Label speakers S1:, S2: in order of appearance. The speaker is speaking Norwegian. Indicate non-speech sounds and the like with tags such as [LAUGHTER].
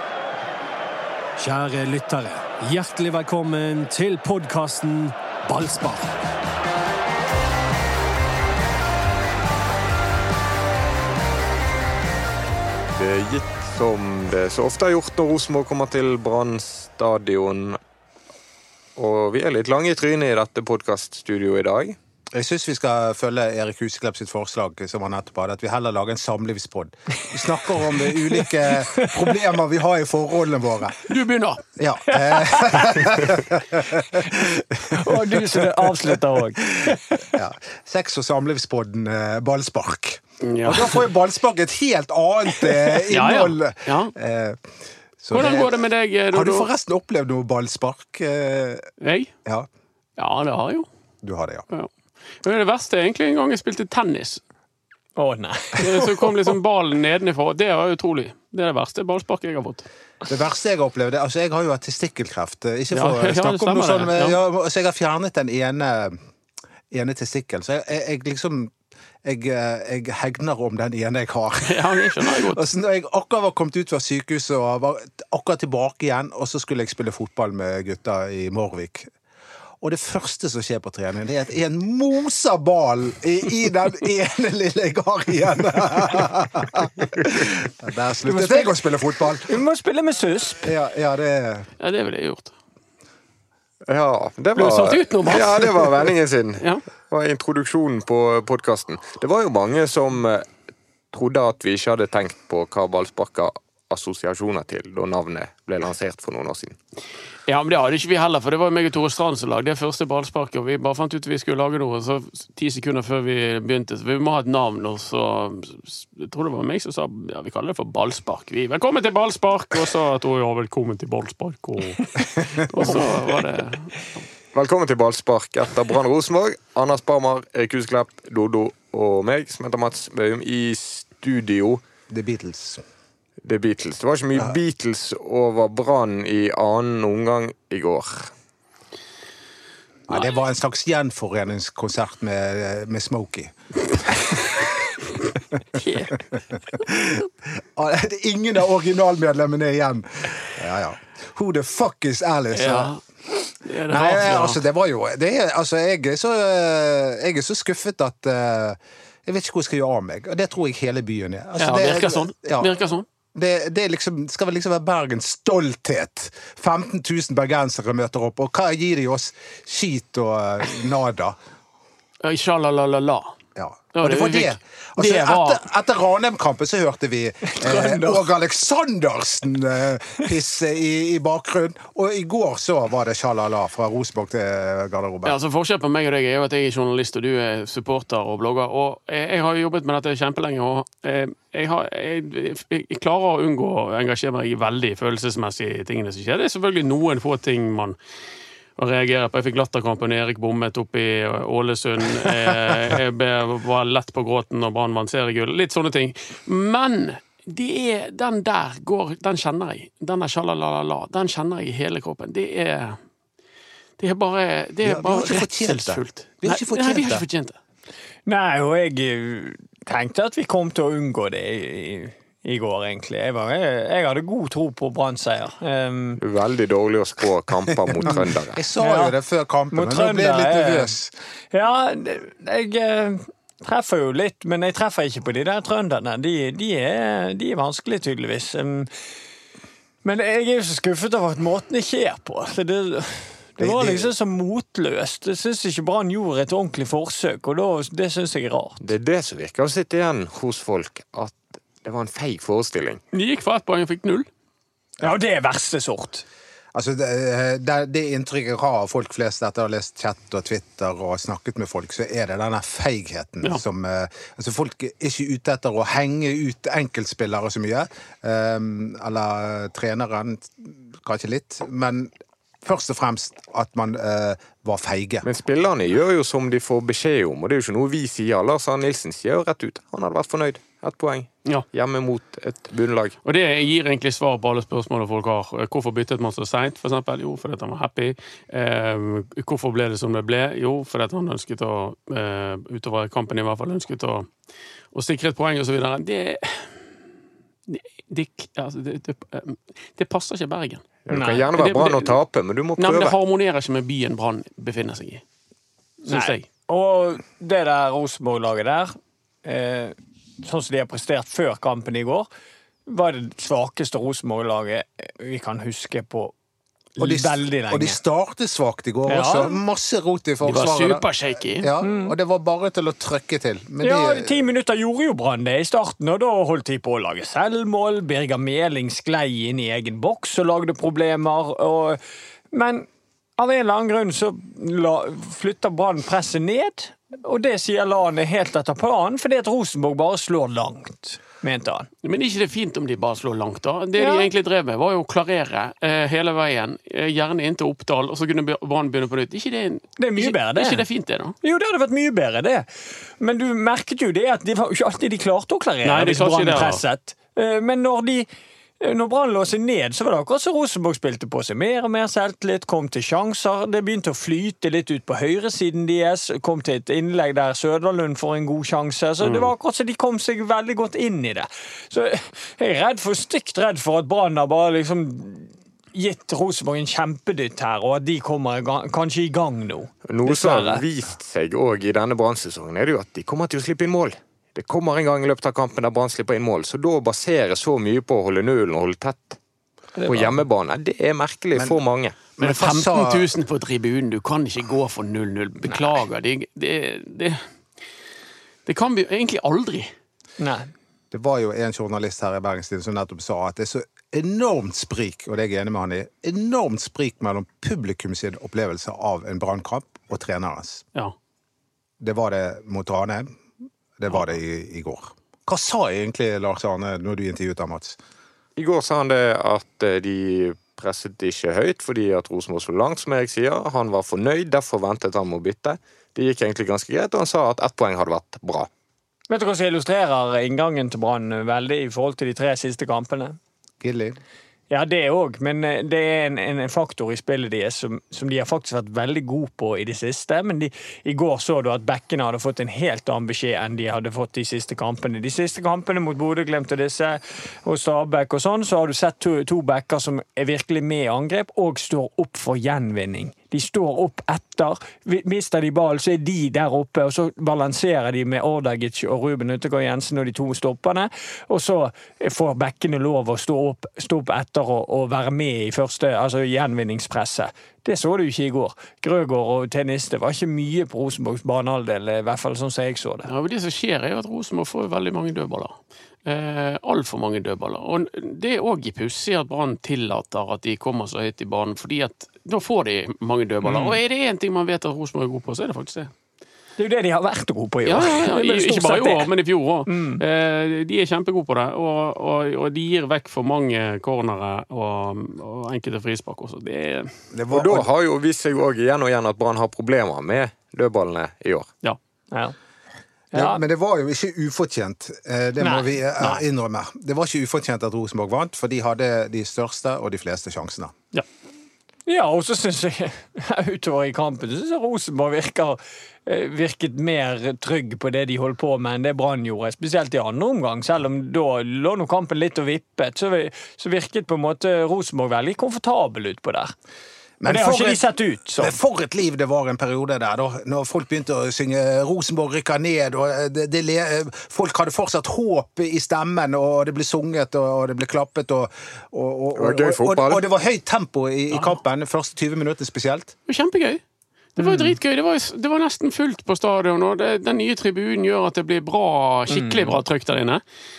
S1: Kjære lyttere, hjertelig velkommen til podkasten Ballspark.
S2: Det gikk som det så ofte har gjort når Rosenborg kommer til Brann stadion. Og vi er litt lange i trynet i dette podkaststudioet i dag.
S3: Jeg syns vi skal følge Erik Huseklepp sitt forslag, som han nettopp hadde, at vi heller lager en samlivspod. Vi snakker om ulike [LAUGHS] problemer vi har i forholdene våre.
S4: Du begynner!
S3: Ja. [LAUGHS]
S4: og du som avslutter òg. [LAUGHS]
S3: Ja. Sex- og samlivspodden eh, Ballspark.
S4: Ja.
S3: Og da får jo ballspark et helt annet innhold. innhold.
S4: Ja, ja.
S3: Eh,
S4: Hvordan går det med deg? Dodo?
S3: Har du forresten opplevd noe ballspark? Eh,
S4: jeg?
S3: Ja.
S4: ja, det har jeg jo.
S3: Du har det, ja.
S4: ja. Men det verste er egentlig en gang jeg spilte tennis.
S5: Å oh, nei.
S4: Så kom liksom [LAUGHS] ballen nedenifra. Det var utrolig. Det er det verste ballsparket jeg har fått.
S3: Det verste jeg har opplevd altså Jeg har jo hatt testikkelkreft. Ikke for [LAUGHS]
S4: ja,
S3: å snakke om noe sånt, men
S4: ja.
S3: så jeg har fjernet den ene, ene testikkelen. Så jeg, jeg, jeg liksom jeg, jeg, hegner om den ene jeg har. [LAUGHS]
S4: Ja, det skjønner jeg godt.
S3: Altså, når jeg akkurat var kommet ut fra sykehuset og var akkurat tilbake igjen, og så skulle jeg spille fotball med gutta i Morvik. Og det første som skjer på trening, det er at en moser ballen i, i den ene lille jeg har igjen. [LAUGHS] Der sluttet jeg å spille fotball.
S5: Du må spille med susp.
S3: Ja, ja, det
S4: Ja, det ville jeg gjort.
S2: Ja, det
S4: var, Mats?
S2: ja, det var vendingen sin. [LAUGHS]
S4: Ja.
S2: Var introduksjonen på podkasten. Det var jo mange som eh, trodde at vi ikke hadde tenkt på hva ballspark har assosiasjoner til da navnet ble lansert for noen år siden.
S4: Ja, men det hadde ikke vi heller, for det var meg og Tore Strand som lagde det første ballsparket. Og vi bare fant ut at vi skulle lage noe så ti sekunder før vi begynte. Så vi må ha et navn. Og så Jeg tror det var meg som sa ja, vi kaller det for ballspark. Vi, velkommen til ballspark! Og så Tore ja, velkommen til ballspark. Og, [LAUGHS] og så var det
S2: Velkommen til ballspark etter Brann Rosenborg. Anders Barmer, Erik Husklepp, Dodo og meg, som heter Mats Bøhum, i studio.
S3: The Beatles.
S2: The Beatles. Det var ikke mye Beatles over Brann i annen omgang i går.
S3: Nei, det var en slags gjenforeningskonsert med, med Smokey. [LAUGHS] Er ingen av originalmedlemmene igjen. Ja, ja. Who the fuck is Alice?
S4: Ja. Er det
S3: Nei,
S4: ja.
S3: altså, det var jo det er, altså, jeg, er så, jeg er så skuffet at uh, jeg vet ikke hvor jeg skal gjøre av meg. Og det tror jeg hele byen er. Altså,
S4: ja,
S3: det-
S4: virker sånn.
S3: Ja.
S4: Virker sånn.
S3: Det, det liksom, skal vel liksom være Bergens stolthet. 15 000 bergensere møter opp, og hva gir de oss? Skit og eh, nada.
S4: Sjalalala.
S3: Ja. Og det var det. Altså, Etter, etter Ranheim-kampen så hørte vi eh, Åge Aleksandersen eh, pisse i, i bakgrunnen. Og i går så var det sjalala fra Rosenborg til garderoben.
S4: Ja, altså Forskjellen på meg og deg er jo at jeg er journalist, og du er supporter og blogger. Og jeg, jeg har jo jobbet med dette kjempelenge, og eh, jeg, har, jeg, jeg klarer å unngå å engasjere meg i veldig følelsesmessige tingene som skjer. Det er selvfølgelig noen få ting man å reagere på. Jeg fikk latterkrampe når Erik bommet oppe i Ålesund. Jeg, Jeg ble- var lett på gråten når Brann vant seriegull. Litt sånne ting. Men det er, den der går Den kjenner jeg. Den er sjalalala. Den kjenner jeg i hele kroppen. Det er Det er bare Det er
S3: har
S4: bare
S3: fortjent det.
S4: redselsfullt.
S3: Vi har ikke
S4: Nei, nei, vi har ikke fortjent det.
S5: Nei, og jeg eh, tenkte at vi kom til å unngå det i, går, egentlig. Jeg, var, jeg, jeg hadde god tro på Brann-seier. Um,
S2: Veldig dårlig å spå kamper mot trøndere.
S3: Jeg sa jo det før kampen,
S5: Mot
S3: men nå ble jeg litt nervøs.
S5: ja, jeg eh, treffer jo litt, men jeg treffer ikke på de der trønderne. De, de, er, de er vanskelige, tydeligvis. Um, men jeg er jo så skuffet over at måten det skjer på. Det, det var liksom så motløst. Jeg syns ikke Brann gjorde et ordentlig forsøk, og da, det syns jeg er rart.
S2: Det er det som virker å sitte igjen hos folk, at det var en feig forestilling.
S4: De gikk fra ett poeng og fikk null.
S5: Ja, og det er verste sort.
S3: Altså, det, det, det inntrykket jeg har av folk flest etter å ha lest chat og Twitter og snakket med folk, så er det denne feigheten
S4: Ja.
S3: som eh, Altså, folk er ikke ute etter å henge ut enkeltspillere så mye. eh, eller treneren, kanskje litt. Men først og fremst at man eh, var feige.
S2: Men spillerne gjør jo som de får beskjed om, og det er jo ikke noe vi sier. Lars Arne Nilsen sier jo rett ut han hadde vært fornøyd ett poeng.
S4: Ja.
S2: Hjemme mot et bunnlag.
S4: Og det gir egentlig svar på alle spørsmålene folk har. Hvorfor byttet man så seint, for eksempel? Jo, fordi han var happy. Eh, hvorfor ble det som det ble? Jo, fordi han ønsket å eh, Utover kampen i hvert fall ønsket å, å sikre et poeng, videre. Det det, det, altså, det, det, eh, det passer ikke Bergen.
S2: Ja,
S5: det
S2: kan gjerne være Brann å tape, men du må prøve.
S4: Nei, men Det harmonerer ikke med byen Brann befinner seg i. Syns jeg.
S5: Og det der Rosenborg-laget der, eh, sånn som de har prestert før kampen i går, var det svakeste Rosenborg-laget vi kan huske på
S3: Og de,
S5: veldig lenge.
S3: og de startet svakt i går
S5: Ja.
S3: også. Masse rot i
S4: De var
S3: forsvaret.
S4: supershaky.
S3: Ja, og det var bare til å trykke til. Men
S5: Ja,
S3: de,
S5: Ti minutter gjorde jo Brann det i starten, og da holdt de på å lage selvmål. Birger Meling sklei inn i egen boks og lagde problemer. Og, men av en eller annen grunn så la, flytter Brann presset ned, og det sier Lan er helt etter planen, fordi at Rosenborg bare slår langt, mente han.
S4: Men er ikke det fint om de bare slår langt, da? Det
S5: Ja.
S4: de egentlig drev med, var jo å klarere eh, hele veien. gjerne inn til Oppdal, og så kunne Brann begynne på nytt. Ikke det, en-
S5: Det er mye
S4: ikke,
S5: bedre, det.
S4: Ikke det fint, det, da?
S5: Jo, det hadde vært mye bedre, det. Men du merket jo det at det var ikke alltid de klarte å klarere
S4: Nei, de
S5: hvis Brann presset. Eh, Men når de når Brann lå seg ned, så var det akkurat som Rosenborg spilte på seg mer og mer selvtillit, kom til sjanser. Det begynte å flyte litt ut på høyresiden deres. Kom til et innlegg der Søderlund får en god sjanse. Så det var akkurat som de kom seg veldig godt inn i det. Så jeg er redd for, stygt redd for at Brann har bare liksom gitt Rosenborg en kjempedytt her, og at de kommer i gang, kanskje i gang nå.
S2: Noe som har vist seg òg i denne Brann-sesongen, er det jo at de kommer til å slippe inn mål. Det kommer en gang i løpet av kampen der Brann slipper inn mål, så da å basere så mye på å holde nullen og holde tett på hjemmebane, det er merkelig for mange.
S4: Men
S3: Men
S4: 15 000 på tribunen, du kan ikke gå for 0-0. Beklager. Det, det, det, det kan vi egentlig aldri.
S5: Nei.
S3: Det var jo en journalist her i Bergenstiden som nettopp sa at det er så enormt sprik, og det er jeg enig med han i, enormt sprik mellom publikum sin opplevelse av en brannkamp og trenerens.
S4: Ja.
S3: Det var det mot Ranheim. Det var det i, i går. Hva sa egentlig Lars Arne når du intervjuet ham, Mats?
S2: I går sa han det at eh, de presset ikke høyt fordi at Rosenborg så langt, som Erik sier. Han var fornøyd, derfor ventet han med å bytte. Det gikk egentlig ganske greit, og han sa at ett poeng hadde vært bra.
S5: Vet du hva som illustrerer inngangen til Brann veldig i forhold til de tre siste kampene?
S3: Gilly?
S5: Ja, det òg, men eh, det er en, en faktor i spillet deres som, som de har faktisk vært veldig gode på i det siste. Men de, i går så du at backene hadde fått en helt annen beskjed enn de hadde fått de siste kampene. De siste kampene mot Bodø-Glimt og disse, og Stabæk og sånn, så har du sett to, to backer som er virkelig med i angrep og står opp for gjenvinning. De står opp etter. Mister de ball, så er de der oppe, og så balanserer de med Ordagic og Ruben Utegård Jensen og de to stopperne. Og så får bekkene lov å stå opp, stå opp etter og, og være med i første, altså gjenvinningspresset. Det så du ikke i går. Grøgaard og tennis, det var ikke mye på Rosenborgs banehalvdel, i hvert fall sånn som jeg så det.
S4: Ja, men det som skjer, er jo at Rosenborg får veldig mange dødballer. Eh, Altfor mange dødballer. Og det er òg pussig at Brann tillater at de kommer så høyt i banen, fordi at da får de mange dødballer. Og er det én ting man vet at Rosenborg er god på, så er det faktisk det.
S5: Det er jo det de har vært gode på i år.
S4: Ja, ja, Ikke bare i år, men i fjor òg. De er kjempegode på det. Og, og, og de gir vekk for mange cornere og, og enkelte frispark også. Det
S3: det var,
S2: Og da har jo vist seg òg igjen og igjen at Brann har problemer med dødballene i år.
S4: Ja.
S5: Ja.
S3: Ja,
S5: Ja.
S3: men det var jo ikke ufortjent. eh, Det må
S5: Nei,
S3: vi eh, innrømme. Det var ikke ufortjent at Rosenborg vant, for de hadde de største og de fleste sjansene.
S4: ja.
S5: Ja, og så syns jeg [LAUGHS] utover i kampen så synes jeg Rosenborg virker, eh, virket mer trygg på det de holdt på med, enn det Brann gjorde. Spesielt i andre omgang. Selv om da lå nå kampen litt og vippet, så, så virket på en måte Rosenborg veldig komfortabel utpå der. Men det har ikke de
S3: et-
S5: sett ut som.
S3: Men for et liv det var en periode der, da. Når folk begynte å synge 'Rosenborg rykker ned', og eh, det, det, le- folk hadde fortsatt håp i stemmen, og det ble sunget, og og det ble klappet, og, og, og,
S2: Det var
S3: og, og, og det var høyt tempo i, i kampen, de første 20 minuttene spesielt.
S4: Det var kjempegøy. Det var jo dritgøy. Det var, det var nesten fullt på stadion, og det, den nye tribunen gjør at det blir bra, skikkelig bra trøkk der inne.